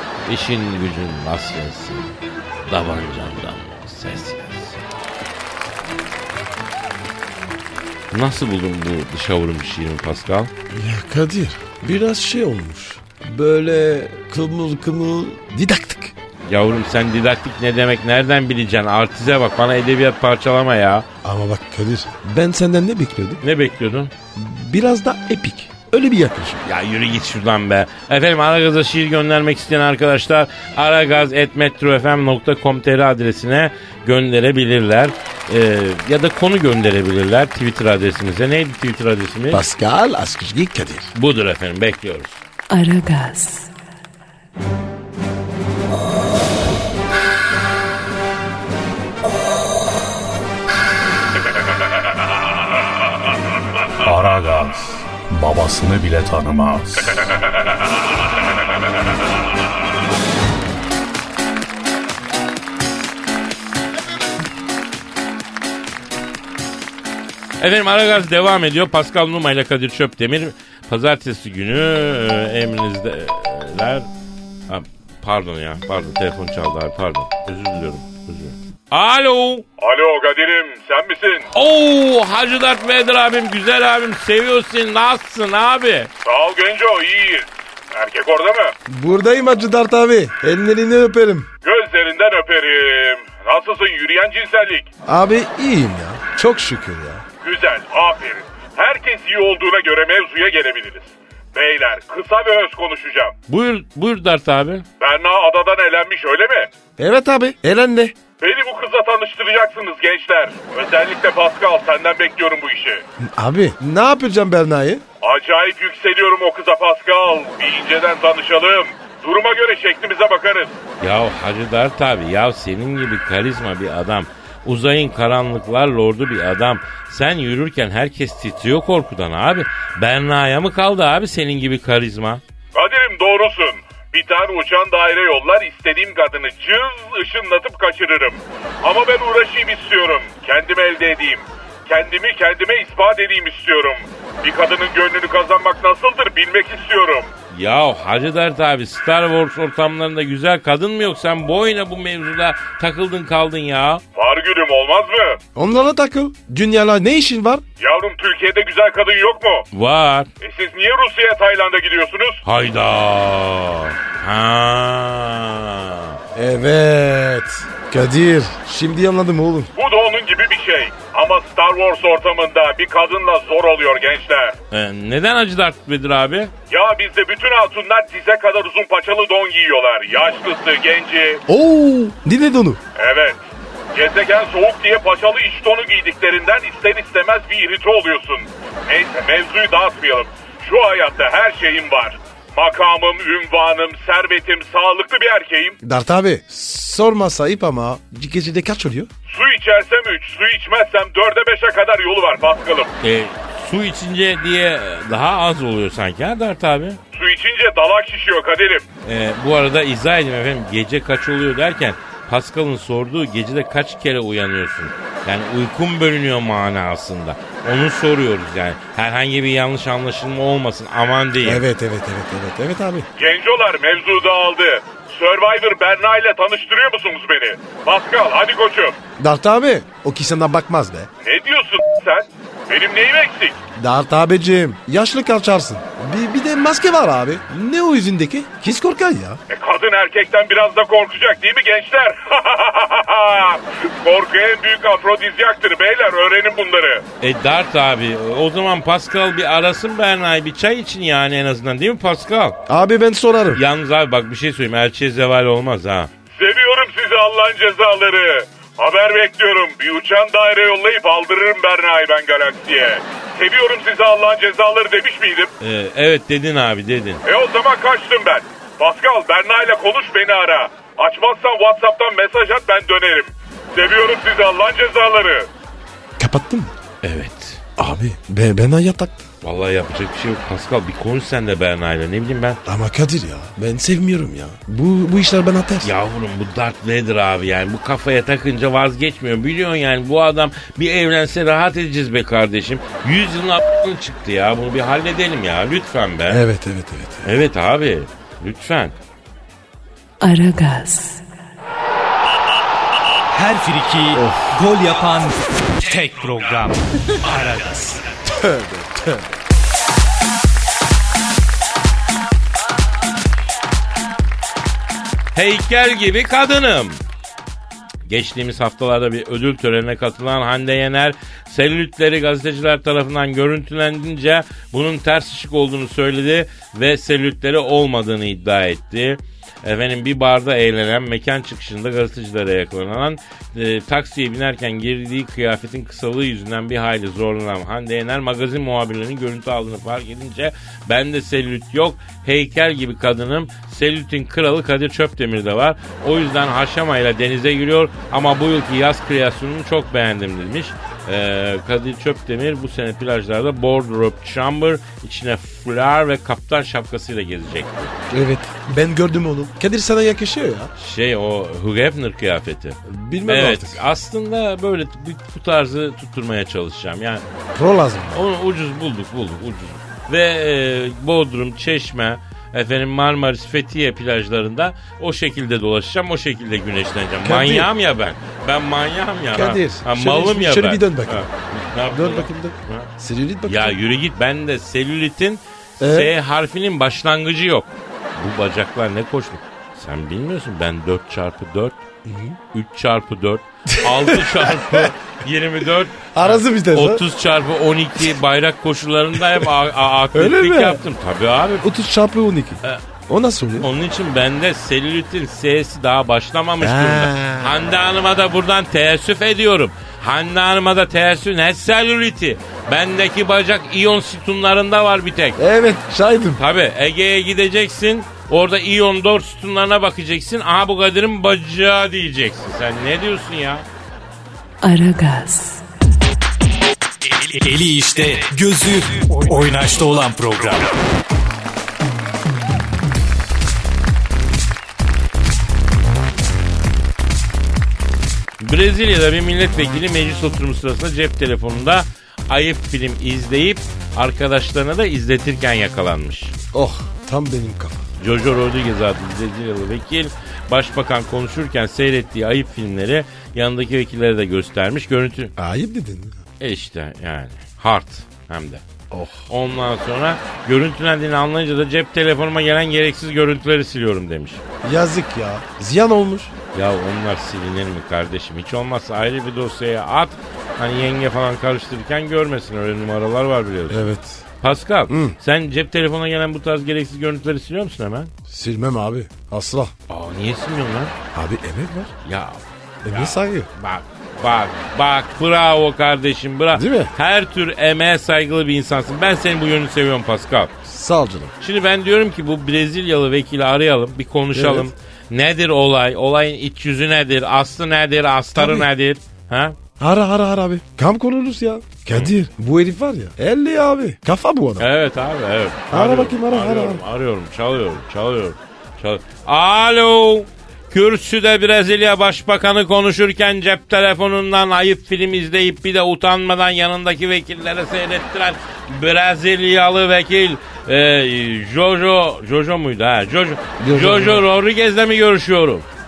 İşin gücün nasıl gelsin. Davancandan ses gelsin. Nasıl buldun bu dışavurun şiirini Pascal? Ya Kadir biraz şey olmuş. Böyle kımıl kımıl didaktik. Yavrum sen didaktik ne demek nereden bileceksin? Artize bak bana edebiyat parçalama ya. Ama bak Kadir ben senden ne bekliyordum? Ne bekliyordun? Biraz da epik. Öyle bir yaklaşım. Ya yürü git şuradan be. Efendim Aragaz'a şiir göndermek isteyen arkadaşlar aragaz.metrofm.com.tr adresine gönderebilirler. Ee, ya da konu gönderebilirler Twitter adresimize. Neydi Twitter adresimiz? Pascal Askışgi Kadir. Budur efendim bekliyoruz. Aragaz, Aragaz babasını bile tanımaz. Efendim Aragaz devam ediyor. Pascal Numa ile Kadir Çöptemir. Pazartesi günü e, emrinizdeler. Ha, pardon ya pardon telefon çaldı abi pardon. Özür diliyorum. Özür diliyorum. Alo. Alo Kadir'im sen misin? Oo Hacı Dert Vedir abim güzel abim seviyorsun seni. Nasılsın abi? Sağ ol Genco iyi. Erkek orada mı? Buradayım Hacı Dert abi. Ellerini öperim. Gözlerinden öperim. Nasılsın yürüyen cinsellik? Abi iyiyim ya. Çok şükür ya. Güzel, aferin. Herkes iyi olduğuna göre mevzuya gelebiliriz. Beyler kısa ve öz konuşacağım. Buyur, buyur Dert abi. Berna adadan elenmiş öyle mi? Evet abi. Eren de. Beni bu kıza tanıştıracaksınız gençler. Özellikle Pascal senden bekliyorum bu işi. Abi ne yapacağım Berna'yı? Acayip yükseliyorum o kıza Pascal. Bir inceden tanışalım. Duruma göre şeklimize bakarız. Ya Hacı Dert abi ya senin gibi karizma bir adam. Uzayın karanlıklar lordu bir adam. Sen yürürken herkes titriyor korkudan abi. Berna'ya mı kaldı abi senin gibi karizma? Kadir'im doğrusun. Bir tane uçan daire yollar istediğim kadını cız ışınlatıp kaçırırım. Ama ben uğraşayım istiyorum. Kendimi elde edeyim. Kendimi kendime ispat edeyim istiyorum. Bir kadının gönlünü kazanmak nasıldır bilmek istiyorum. Ya Hacı Dert abi Star Wars ortamlarında güzel kadın mı yok? Sen boyuna bu mevzuda takıldın kaldın ya. Var gülüm olmaz mı? Onlara takıl. Dünyala ne işin var? Yavrum Türkiye'de güzel kadın yok mu? Var. E siz niye Rusya'ya Tayland'a gidiyorsunuz? Hayda. Ha. Evet. Kadir. Şimdi anladım oğlum. Bu da onun gibi bir şey. Ama Star Wars ortamında bir kadınla zor oluyor gençler. Ee, neden Hacı Dert Bedir abi? Ya bizde bütün hatunlar dize kadar uzun paçalı don giyiyorlar. Yaşlısı, genci. Oo, dinle onu. Evet. Gezegen soğuk diye paçalı iç donu giydiklerinden ister istemez bir irite oluyorsun. Neyse mevzuyu dağıtmayalım. Şu hayatta her şeyim var. Makamım, ünvanım, servetim, sağlıklı bir erkeğim. Dert abi sorma sayıp ama gecede kaç oluyor? Su içersem 3, su içmezsem 4'e 5'e kadar yolu var Paskal'ım. Ee, su içince diye daha az oluyor sanki ha Dert abi? Su içince dalak şişiyor kaderim. Ee, bu arada izah edeyim efendim gece kaç oluyor derken Pascal'ın sorduğu gecede kaç kere uyanıyorsun? Yani uykun bölünüyor manasında. Onu soruyoruz yani. Herhangi bir yanlış anlaşılma olmasın aman diyeyim. Evet evet evet evet evet abi. Gencolar mevzu dağıldı. Survivor Berna ile tanıştırıyor musunuz beni? Pascal hadi koçum. Dert abi o ki sana bakmaz be. Ne diyorsun sen? Benim neyim eksik? Dert abicim yaşlı kalçarsın. Bir, bir de maske var abi. Ne o yüzündeki? Kız korkar ya. E, kadın erkekten biraz da korkacak değil mi gençler? Korku en büyük afrodizyaktır beyler öğrenin bunları. E Dart abi o zaman Pascal bir arasın Berna'yı bir çay için yani en azından değil mi Pascal? Abi ben sorarım. Yalnız abi bak bir şey söyleyeyim elçiye zeval olmaz ha. Seviyorum sizi Allah'ın cezaları. Haber bekliyorum. Bir uçan daire yollayıp aldırırım Berna'yı ben galaksiye. Seviyorum sizi Allah'ın cezaları demiş miydim? E, evet dedin abi dedin. E o zaman kaçtım ben. Pascal Berna ile konuş beni ara. Açmazsan Whatsapp'tan mesaj at ben dönerim. Seviyorum sizi Allah'ın cezaları. Kapattın mı? Evet. Abi ben, ben yatak. Vallahi yapacak bir şey yok Pascal bir konuş sen de Berna'yla ne bileyim ben. Ama Kadir ya ben sevmiyorum ya. Bu, bu işler bana ters. Yavrum bu Darth Vader abi yani bu kafaya takınca vazgeçmiyor. Biliyorsun yani bu adam bir evlense rahat edeceğiz be kardeşim. 100 yılın a**ını çıktı ya bunu bir halledelim ya lütfen be. Evet, Evet evet evet. abi lütfen. Aragaz, Her friki gol yapan tek program. Aragaz. Heykel gibi kadınım. Geçtiğimiz haftalarda bir ödül törenine katılan Hande Yener selülitleri gazeteciler tarafından görüntülenince bunun ters ışık olduğunu söyledi ve selülitleri olmadığını iddia etti. Efendim bir barda eğlenen mekan çıkışında gazetecilere yakalanan e, taksiye binerken girdiği kıyafetin kısalığı yüzünden bir hayli zorlanan Hande Yener magazin muhabirlerinin görüntü aldığını fark edince bende selülit yok heykel gibi kadınım selülitin kralı Kadir Çöpdemir'de var o yüzden haşamayla denize giriyor ama bu yılki yaz kreasyonunu çok beğendim demiş. Ee, Kadir Çöpdemir bu sene plajlarda Boardrobe Chamber içine fular ve kaptan şapkasıyla gezecek. Evet ben gördüm onu. Kadir sana yakışıyor ya. Şey o Hugh Hefner kıyafeti. Bilmem evet artık. aslında böyle t- bu, bu tarzı tutturmaya çalışacağım. Yani Pro lazım. onu ucuz bulduk bulduk ucuz. Ve e, Bodrum, Çeşme, efendim Marmaris, Fethiye plajlarında o şekilde dolaşacağım. O şekilde güneşleneceğim. Kadir. Manyağım ya ben. Ben manyağım ya. Kadir, Ha, şöyle- malım ya şöyle ben. bir dön bakayım. Ne yaptın Dön lan? bakayım dön. Selülit bakayım. Ya yürü git ben de selülitin Ee? S harfinin başlangıcı yok. Bu bacaklar ne koştuk. Sen bilmiyorsun ben 4 çarpı 4, 3 çarpı 4, 6 çarpı 24, Arası bir tane. 30 çarpı 12 bayrak koşularında hep a- a- Öyle atletik mi? yaptım. Tabii abi. 30 çarpı 12. O nasıl oluyor? Onun için bende selülitin S'si daha başlamamış durumda. Hande Hanım'a da buradan teessüf ediyorum. Hande Hanım'a da teessüf ne selüliti. Bendeki bacak iyon sütunlarında var bir tek. Evet şahidim. Tabi Ege'ye gideceksin. Orada iyon dor sütunlarına bakacaksın. Aha bu Kadir'in bacağı diyeceksin. Sen ne diyorsun ya? Aragaz, Eli, eli işte, gözü oynaşta olan program. Brezilya'da bir milletvekili meclis oturumu sırasında cep telefonunda ayıp film izleyip arkadaşlarına da izletirken yakalanmış. Oh tam benim kafa. Jojo Rodriguez adlı Brezilyalı vekil başbakan konuşurken seyrettiği ayıp filmleri yanındaki vekillere de göstermiş. Görüntü Ayıp dedin. mi? E işte yani hard hem de. Ondan sonra görüntülendiğini anlayınca da cep telefonuma gelen gereksiz görüntüleri siliyorum demiş. Yazık ya. Ziyan olmuş. Ya onlar silinir mi kardeşim? Hiç olmazsa ayrı bir dosyaya at. Hani yenge falan karıştırırken görmesin öyle numaralar var biliyorsun. Evet. Pascal sen cep telefonuna gelen bu tarz gereksiz görüntüleri siliyor musun hemen? Silmem abi. Asla. Aa niye silmiyorsun lan? Abi emek var. Ya Emeğe saygı. Bak bak bak bravo kardeşim bravo. Değil mi? Her tür emeğe saygılı bir insansın. Ben senin bu yönünü seviyorum Pascal. Sağ ol canım. Şimdi ben diyorum ki bu Brezilyalı vekili arayalım bir konuşalım. Nedir olay? Olayın iç yüzü nedir? Aslı nedir? Astarı Tabii. nedir? Ha? Ara ara ara abi. Kam konuluruz ya. Kadir bu herif var ya. 50 abi. Kafa bu adam. Evet abi evet. Ara bakayım, ara, ara, arıyorum, Arıyorum çalıyorum çalıyorum. çalıyorum. Alo. Kürsüde Brezilya Başbakanı konuşurken cep telefonundan ayıp film izleyip bir de utanmadan yanındaki vekillere seyrettiren Brezilyalı vekil e, Jojo Jojo muydu ha? Jojo Jojo. Jojo Rodriguez'le mi görüşüyorum?